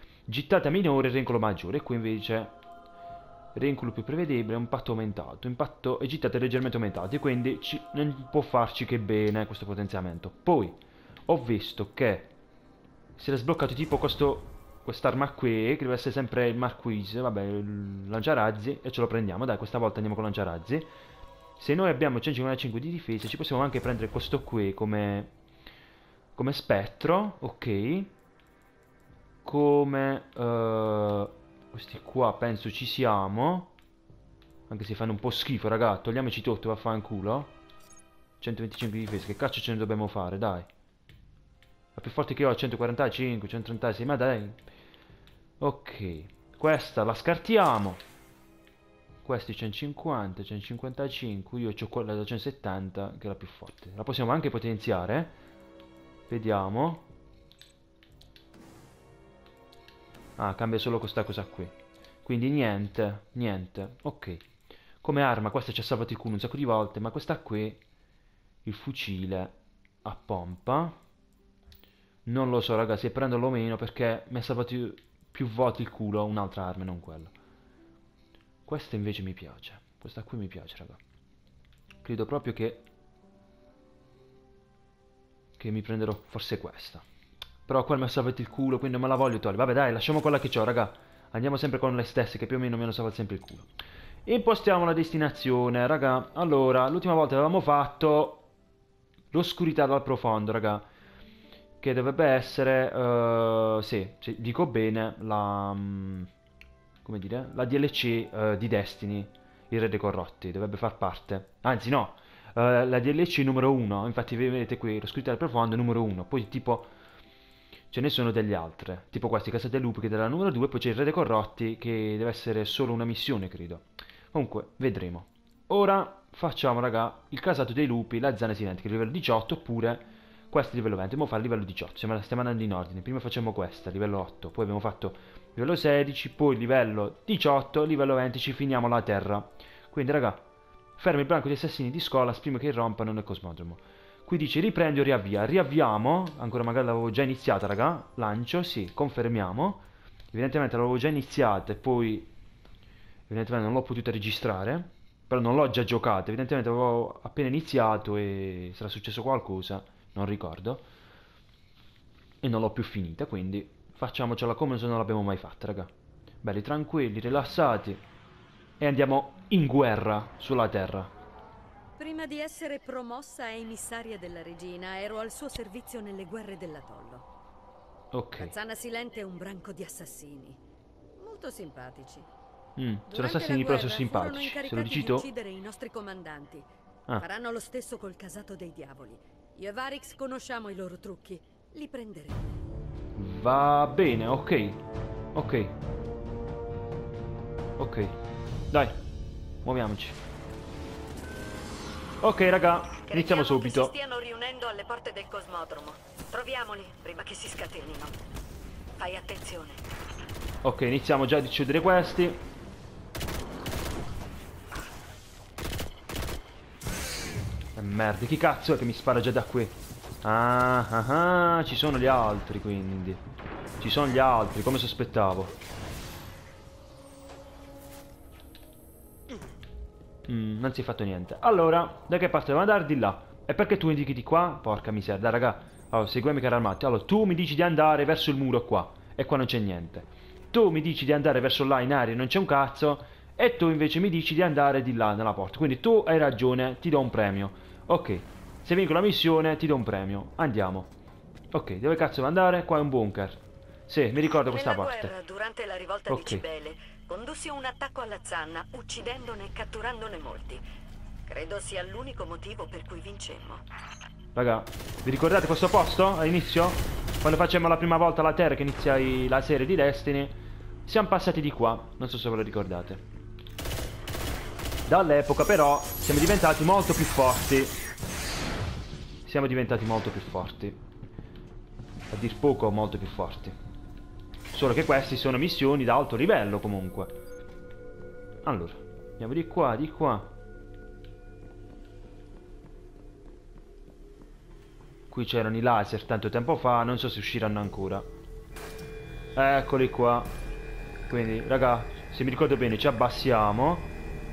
gittata minore, rinculo maggiore, qui invece Rinculo più prevedibile, impatto aumentato, impatto e gittate leggermente aumentati, quindi ci, non può farci che bene questo potenziamento. Poi ho visto che si era sbloccato tipo questo quest'arma qui, che deve essere sempre il Marquise, vabbè, il lanciarazzi, e ce lo prendiamo, dai, questa volta andiamo con lanciarazzi. Se noi abbiamo 155 di difesa, ci possiamo anche prendere questo qui come, come spettro, ok, come... Uh, questi qua penso ci siamo. Anche se fanno un po' schifo, raga. Togliamoci tutto, vaffanculo. 125 di difesa. Che cazzo ce ne dobbiamo fare, dai. La più forte che ho è 145, 136, ma dai. Ok. Questa la scartiamo. Questi 150, 155. Io ho quella da 170, che è la più forte. La possiamo anche potenziare. Vediamo. Ah, cambia solo questa cosa qui. Quindi niente, niente. Ok. Come arma, questa ci ha salvato il culo un sacco di volte, ma questa qui, il fucile a pompa. Non lo so, ragazzi, se prenderlo o meno perché mi ha salvato più volte il culo un'altra arma, non quella. Questa invece mi piace. Questa qui mi piace, raga. Credo proprio che... Che mi prenderò forse questa. Però qua mi ha salvato il culo, quindi non me la voglio togliere. Vabbè dai, lasciamo quella che ho, raga. Andiamo sempre con le stesse, che più o meno mi hanno salvato sempre il culo. Impostiamo la destinazione, raga. Allora, l'ultima volta avevamo fatto l'oscurità dal profondo, raga. Che dovrebbe essere, uh, sì, sì, dico bene, la... Um, come dire? La DLC uh, eh, di Destiny, il Re dei Corrotti, dovrebbe far parte. Anzi, no, uh, la DLC numero 1, infatti vedete qui, l'oscurità del profondo numero 1. Poi tipo ce ne sono delle altre, tipo questi Casa dei Lupi che è della numero 2, poi c'è il Re dei Corrotti che deve essere solo una missione, credo. Comunque, vedremo. Ora facciamo, raga, il Casato dei Lupi, la Zana Silente, che è livello 18, oppure questo livello 20. Dobbiamo fare livello 18, stiamo, stiamo andando in ordine. Prima facciamo questa, livello 8, poi abbiamo fatto livello 16, poi livello 18, livello 20, ci finiamo la terra. Quindi, raga, fermi il branco di assassini di Scolas prima che irrompano nel cosmodromo. Qui dice riprendi o riavvia. Riavviamo. Ancora magari l'avevo già iniziata, raga. Lancio, sì, confermiamo. Evidentemente l'avevo già iniziata e poi... Evidentemente non l'ho potuta registrare. Però non l'ho già giocata. Evidentemente avevo appena iniziato e sarà successo qualcosa. Non ricordo. E non l'ho più finita, quindi facciamocela come se non l'abbiamo mai fatta, raga. Belli tranquilli, rilassati. E andiamo in guerra sulla Terra. Prima di essere promossa a emissaria della regina, ero al suo servizio nelle guerre dell'atollo. Ok. Kazzana Silente è un branco di assassini. Molto simpatici. Mm, sono assassini però sono simpatici. Se lo dici tu... uccidere i nostri comandanti. Ah. Faranno lo stesso col casato dei diavoli. Io e Varix conosciamo i loro trucchi. Li prenderemo. Va bene, ok. Ok. Ok. Dai, muoviamoci. Ok, raga, iniziamo subito. si stiano riunendo alle porte del cosmodromo. Troviamoli prima che si scatenino. Fai attenzione. Ok, iniziamo già a decidere questi. Eh, merda, chi cazzo è che mi spara già da qui? Ah, ah, ah, ci sono gli altri quindi. Ci sono gli altri, come sospettavo. Mm, non si è fatto niente. Allora, da che parte devo andare? Di là. E perché tu indichi di qua? Porca miseria, dai raga. Allora, seguimi cari armati. Allora, tu mi dici di andare verso il muro qua. E qua non c'è niente. Tu mi dici di andare verso là in aria non c'è un cazzo. E tu invece mi dici di andare di là nella porta. Quindi tu hai ragione, ti do un premio. Ok. Se vinco la missione ti do un premio. Andiamo. Ok, dove cazzo devo andare? Qua è un bunker. Sì, mi ricordo questa Nella parte. Guerra, durante la rivolta okay. di Cibele, condussi un attacco alla zanna, uccidendone e catturandone molti. Credo sia l'unico motivo per cui vincemmo. Raga, vi ricordate questo posto all'inizio? Quando facemmo la prima volta la Terra che inizia la serie di Destiny? Siamo passati di qua, non so se ve lo ricordate. Dall'epoca però siamo diventati molto più forti. siamo diventati molto più forti. A dir poco molto più forti. Solo che questi sono missioni da alto livello comunque. Allora, andiamo di qua, di qua. Qui c'erano i laser tanto tempo fa, non so se usciranno ancora. Eccoli qua. Quindi, raga, se mi ricordo bene, ci abbassiamo